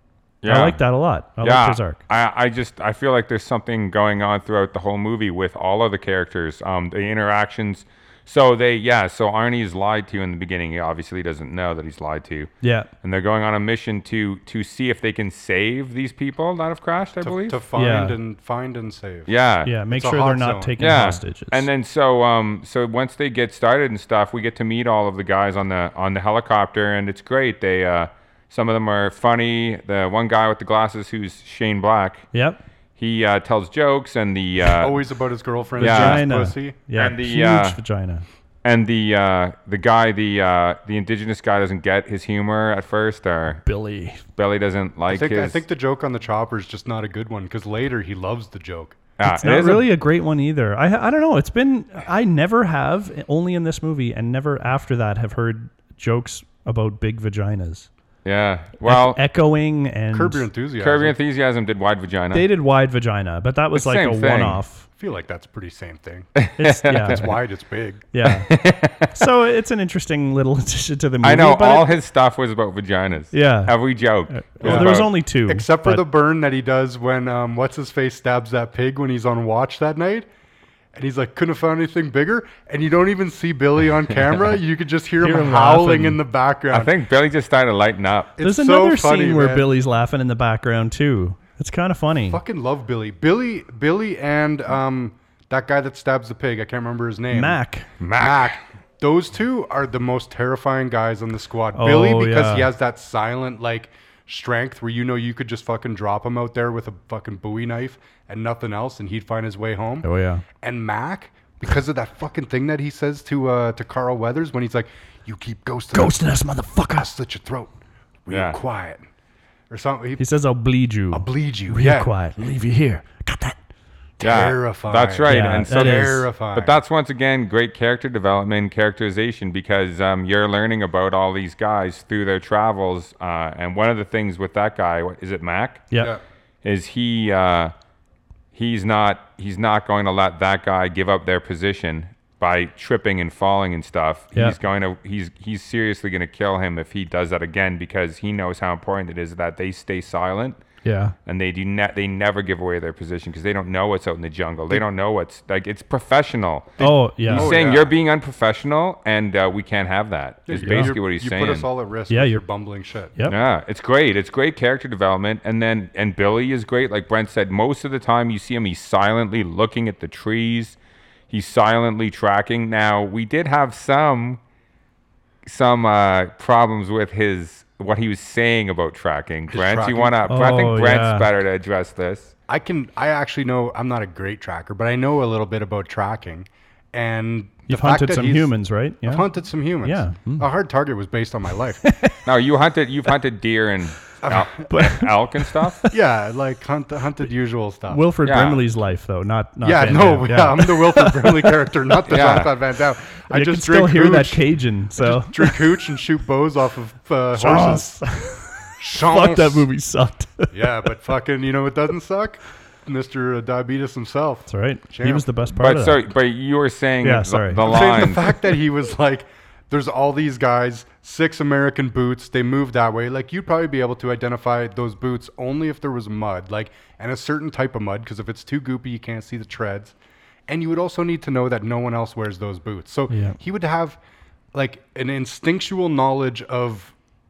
I Yeah. like that a lot. I like his arc. I, I just I feel like there's something going on throughout the whole movie with all of the characters, um, the interactions. So they yeah, so Arnie's lied to in the beginning. He obviously doesn't know that he's lied to. Yeah. And they're going on a mission to to see if they can save these people that have crashed, I to, believe. to find Yeah. and find and save. yeah. Yeah, make It's a sure they're hot not zone. taking Yeah. hostages. And then so um so once they get started and stuff, we get to meet all of the guys on the on the helicopter and it's great. They uh some of them are funny. The one guy with the glasses who's Shane Black. yep. He uh, tells jokes, and the uh, Always about his girlfriend. Yeah. Yeah. Vagina. Pussy. Yeah. Uh, And the, huge uh, vagina. and the uh, the guy, the uh, the indigenous guy, doesn't get his humor at first, or Billy. Billy doesn't like I think, his. I think the joke on the chopper is just not a good one because later he loves the joke. Yeah, It's uh, it not is a- really a, great one either. I I don't know. It's been I never have only in this movie and never after that have heard jokes about big vaginas. yeah. Well, Echoing and Curb your enthusiasm. Curb Your Enthusiasm did Wide Vagina. they did wide vagina, but that was It's the like a same thing. one-off. I feel like that's pretty same thing. It's, yeah, It's wide, it's big. yeah. so it's an interesting little addition to the movie. I know but all it- his stuff was about vaginas. Yeah. Every joke. well, there was about- only two, Except for but the burn that he does when um, what's his face stabs that pig when he's on watch that night. And he's like, couldn't have found anything bigger. And you don't even see Billy on camera. You could just hear, Hear him, him howling laughing. in the background. I think Billy just started lighting up. it's there's another so funny, scene where man. Billy's laughing in the background too. It's kind of funny. Fucking love Billy. Billy, Billy, and um, that guy that stabs the pig. I can't remember his name. Mac. Mac. Those two are the most terrifying guys on the squad. Billy, Oh, because he yeah. has that silent, like, strength where you know you could just fucking drop him out there with a fucking Bowie knife and nothing else, and he'd find his way home. Oh yeah. And Mac, because of that fucking thing that he says to uh, to Carl Weathers when he's like, "You keep ghosting, us, Ghosting us, I'll motherfucker. slit your throat, real Yeah. quiet," or something. He, He says, "I'll bleed you. bleed you. Real yeah. quiet. Leave you here. Got that? Yeah, terrifying. That's right. Yeah, and that so is- terrifying. But that's once again great character development, and characterization, because um, you're learning about all these guys through their travels. Uh, and one of the things with that guy, what, is it Mac? Yeah. yeah. Is he? Uh, he's not. He's not going to let that guy give up their position by tripping and falling and stuff. Yeah. He's going to. He's he's seriously going to kill him if he does that again because he knows how important it is that they stay silent Yeah. and they do not they never give away their position because they don't know what's out in the jungle they don't know what's like it's professional Oh yeah. he's Oh, saying yeah. you're being unprofessional and uh, we can't have that is You- basically you- what he's you saying put us all at risk. Yeah, with you're- your bumbling shit. Yep. yeah it's great it's great character development and then and billy is great like brent said most of the time you see him he's silently looking at the trees he's silently tracking now we did have some some uh, problems with his what he was saying about tracking brent tracking? you want to i Oh, think brent's yeah. better to address this I can. I actually know. I'm not a great tracker, but I know a little bit about tracking. And You've the fact hunted that some he's- humans, right? Yeah. I've hunted some humans. Yeah. Hmm. A hard target was based on my life. No, you hunted. You've hunted deer and el- and elk and stuff. yeah, like hunt, hunted usual stuff. Wilfred Yeah. Brimley's life, though, not not. yeah, Van no, Damme. yeah. I'm the Wilfred Brimley character, not the Yeah. Jean-Claude Van Damme. I you just can still drink hear that hooch, Cajun. So drink hooch and shoot bows off of uh, horses. fuck that Chance. movie sucked. That's Yeah, but fucking, you know what doesn't suck? Mr. Diabetes himself. right. He Champ. was the best part But of sorry, that. but you were saying Yeah, the- sorry. the I'm I'm saying line. the fact that he was like, there's all these guys, six American boots, they move that way. Like, you'd probably be able to identify those boots only if there was mud, like, and a certain type of mud, because if it's too goopy, you can't see the treads. And you would also need to know that no one else wears those boots. So Yeah. he would have like an instinctual knowledge of